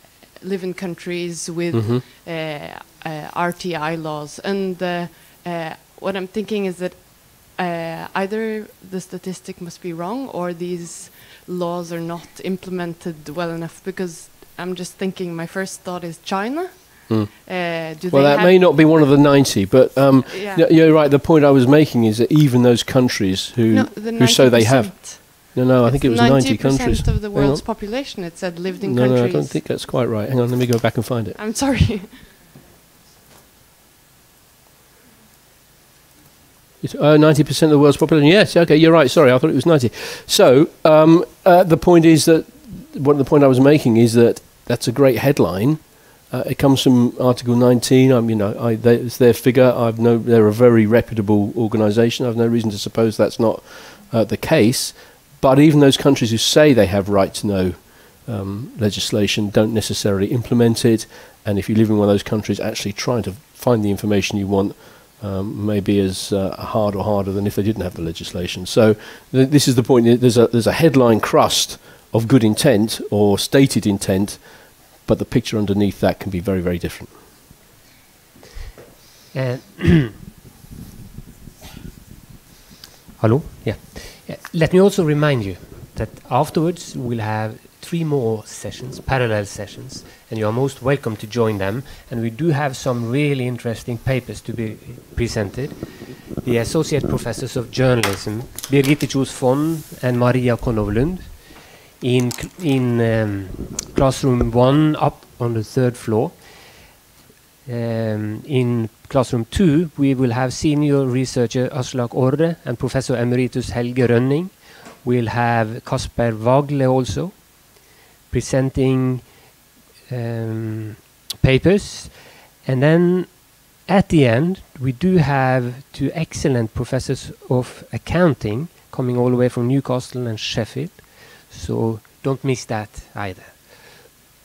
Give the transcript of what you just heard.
live in countries with mm -hmm. RTI laws, and what I'm thinking is that uh, either the statistic must be wrong or these laws are not implemented well enough because I'm just thinking my first thought is China. Mm. Uh, well, that may not be one of the 90, but um, yeah. you're right. The point I was making is that even those countries who, no, who say they have. No, no, I think it was 90 countries. of the world's population, it said, lived in no, countries. No, I don't think that's quite right. Hang on, let me go back and find it. I'm sorry. Uh, 90% of the world's population. Yes, okay, you're right. Sorry, I thought it was 90. So um, uh, the point is that what the point I was making is that that's a great headline. Uh, it comes from Article 19. I'm, you know, I, they, it's their figure. I've no, they're a very reputable organisation. I've no reason to suppose that's not uh, the case. But even those countries who say they have right to know um, legislation don't necessarily implement it. And if you live in one of those countries, actually trying to find the information you want um, may be as uh, hard or harder than if they didn't have the legislation. So th this is the point. There's a there's a headline crust of good intent or stated intent, but the picture underneath that can be very very different. Uh, Hello. Yeah. Let me also remind you that afterwards we'll have three more sessions, parallel sessions, and you are most welcome to join them. And we do have some really interesting papers to be presented. The Associate Professors of Journalism, Birgitte Kjos Fonn and Maria Konow-Lund, in, in um, classroom one up on the third floor. Um, in classroom two, we will have senior researcher Aslak Orre and Professor Emeritus Helge Rønning. We'll have Kasper Wagle also presenting um, papers. And then at the end, we do have two excellent professors of accounting coming all the way from Newcastle and Sheffield. So don't miss that either.